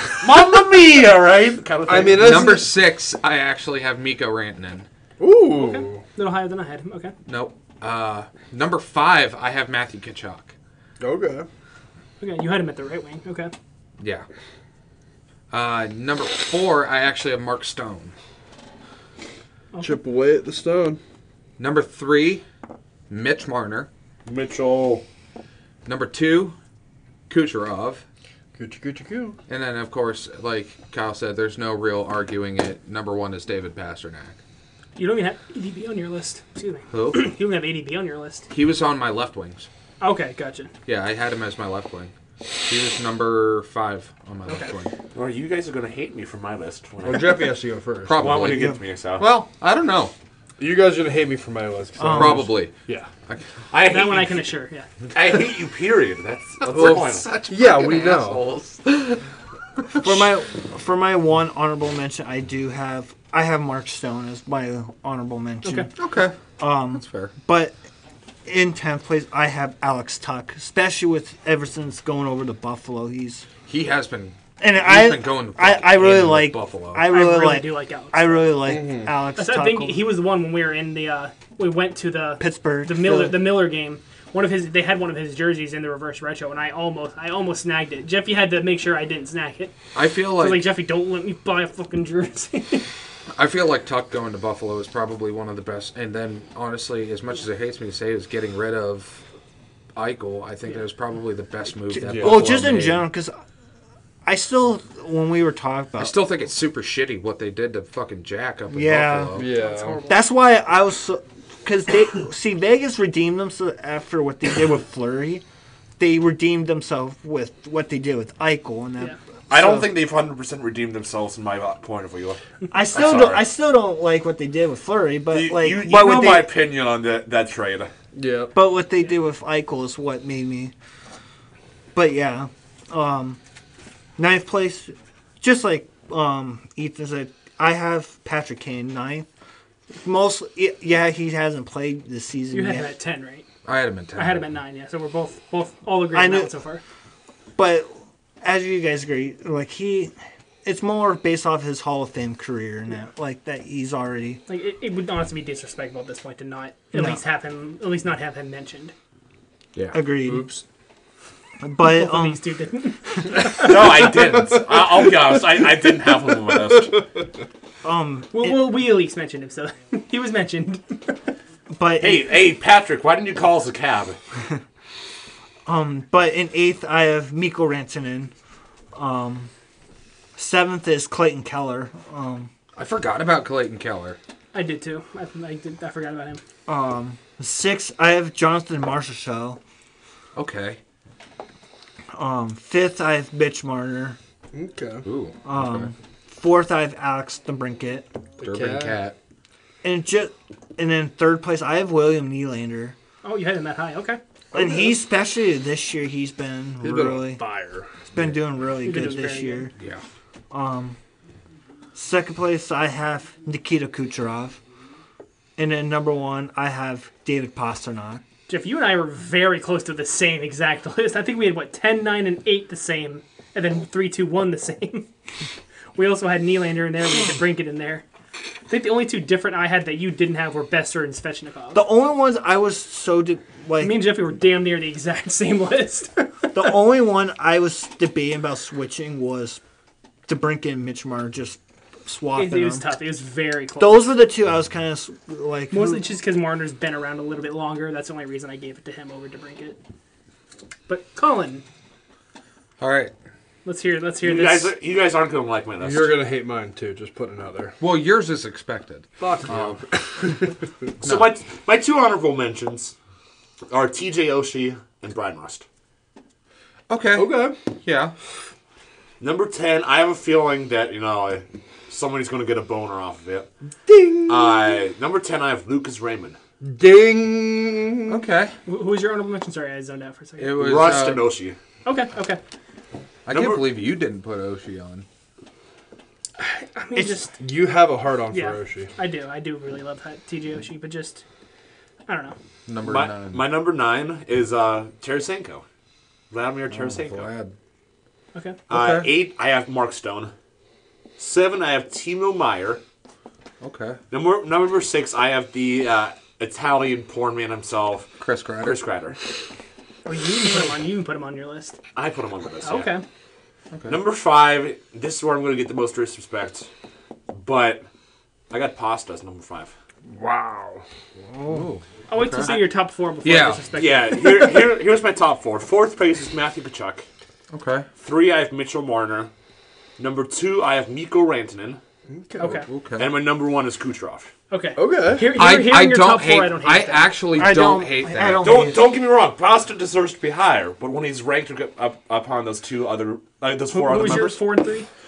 Mamma mia, right? Kind of thing. I mean, that's number six, I actually have Miko Rantanen. Ooh, A little higher than I had him. Okay. Nope. Uh, number five, I have Matthew Kachuk. okay. Okay. You had him at the right wing. Okay. Yeah. Uh, number four, I actually have Mark Stone. Chip away at the stone. Number three, Mitch Marner. Mitchell. Number two, Kucherov. Coochie coochie coo. And then, of course, like Kyle said, there's no real arguing it. Number one is David Pasternak. You don't even have ADB on your list. Excuse me. Who? You don't have ADB on your list. he was on my left wings. Okay. Gotcha. Yeah, I had him as my left wing. He was number five on my left wing. Well, you guys are gonna hate me for my list. When Well, I, Jeffy has to go first. Probably. well, when you get to me, so Well, I don't know. You guys are gonna hate me for my list. so- Um, Oh. Probably. Yeah. I hate That one you, I can assure. Yeah. I hate you. Period. That's that's the point. Such Yeah, fucking we know. assholes. For my for my one honorable mention, I do have I have Mark Stone as my honorable mention. Okay. Okay. Um, That's fair. But in tenth place, I have Alex Tuck, especially with ever since going over to Buffalo. He's He has been. and He's I been going I, I really in with like Buffalo. Mm-hmm. I really, I really like do like Alex I really like Alex So Tuck. I think over he was the one when we were in the uh, we went to the Pittsburgh. the Miller Philly. the Miller game. One of his they had one of his jerseys in the reverse retro, and I almost I almost snagged it. Jeffy had to make sure I didn't snag it. I feel I like, was like Jeffy, don't let me buy a fucking jersey. I feel like Tuck going to Buffalo is probably one of the best. And then honestly, as much as it hates me to say, is getting rid of Eichel. I think that was probably the best move. That Well, Buffalo just in made. general, because I still when we were talking about I still think it's super shitty what they did to fucking Jack up in Yeah. Buffalo. Yeah. That's why I was so. Because they. see, Vegas redeemed themselves after what they did with Flurry. They redeemed themselves with what they did with Eichel, and that. Yeah. I don't so- think they've hundred percent redeemed themselves in my uh, point of view. I still I'm don't. sorry. I still don't like what they did with Flurry, but You, like, you, you but know what they, my opinion on that that trade. Yeah. but what they did with Eichel is what made me. But yeah, um, ninth place, just like um, Ethan said, I have Patrick Kane ninth. Mostly, yeah, he hasn't played this season you had yet. him at ten, right? I had him in ten. I had him at nine. Yeah, so we're both both all agreeing I on that knew- one so far. But as you guys agree, like he, it's more based off his Hall of Fame career and that, like that he's already. Like it, it would honestly be disrespectful at this point to not at No. least have him at least not have him mentioned. Yeah. Agreed, Oops. but um, These two didn't. No, I didn't. I, I'll be honest. I, I didn't have him on my list. well, well, we at least mentioned him, so he was mentioned. but Hey, hey, Patrick, why didn't you call us a cab? but in eighth I have Mikko Rantanen. Um, seventh is Clayton Keller. I forgot about Clayton Keller. I did too. I, I, did, I forgot about him. Sixth I have Jonathan Marshall. Okay. Um, fifth, I have Mitch Marner. Okay. Ooh. Um, Fourth, I have Alex DeBrinket. okay. Durban cat. cat. And just and then third place, I have William Nylander. Oh, you had him that high. Okay. And he, especially this year, he's been He's been really on fire. he's been doing really been good doing this very year. Um, Yeah. Second place, I have Nikita Kucherov. And then number one, I have David Pasternak. Jeff, you and I were very close to the same exact list. I think we had, what, 10, 9, and 8 the same, and then 3, 2, 1 the same. we also had Nylander in there, we had Brinket in there. I think the only two different I had that you didn't have were Besser and Svechnikov. The only ones I was so de- like Me and Jeffy were damn near the exact same list. the only one I was debating about switching was DeBrinket and Mitch Marner just swapping it, it was them. tough. It was very close. Those were the two I was kind of like who- Mostly just because Marner's been around a little bit longer. That's the only reason I gave it to him over to Brinket. But Colin, All right. let's hear let's hear You this. guys, are, you guys aren't gonna like my list. You're gonna hate mine too. Just putting it out there. Um, Well, yours is expected. Fuck you. so my my two honorable mentions are T.J. Oshie and Brian Rust. Okay. Okay. Yeah. Number ten, I have a feeling that you know I- somebody's gonna get a boner off of it. Ding. I number ten, I have Lucas Raymond, Ding. Okay. Who who was your honorable mention? Sorry, I zoned out for a second. It was. Rust uh, and Oshie. Okay, okay. I Number- can't believe you didn't put Oshie on. I mean, just You have a heart on Yeah. for Oshie. I do, I do really love that TJ Oshie, but just I don't know. Number My, nine. my number nine is uh, Tarasenko, Vladimir Tarasenko. Vlad. Okay, Uh, Oh, Okay. eight, I have Mark Stone. Seven, I have Timo Meyer. Okay. Number number six, I have the uh, Italian porn man himself, Chris Kreider. Chris Kreider. or Oh, you can put him on. You can put him on your list. I put him on the list. yeah. Okay, Number five. This is where I'm going to get the most disrespect, but I got pasta as number five. Wow. I'll wait to see your top four before I Yeah, disrespect. you. Yeah. Here, here, here's my top four. Fourth place is Matthew Kachuk. Okay. Three, I have Mitchell Marner. Number two, I have Miko Rantanen, Okay. Okay. and my number one is Kucherov. Okay. Okay. Here, here, I, hearing I your don't top hate. four, I don't hate. that. actually I don't, don't- hate I that. don't- Don't don't get me wrong. Pasta deserves to be higher, but when he's ranked up, upon those two other, uh, those four Who other was your members, four and three?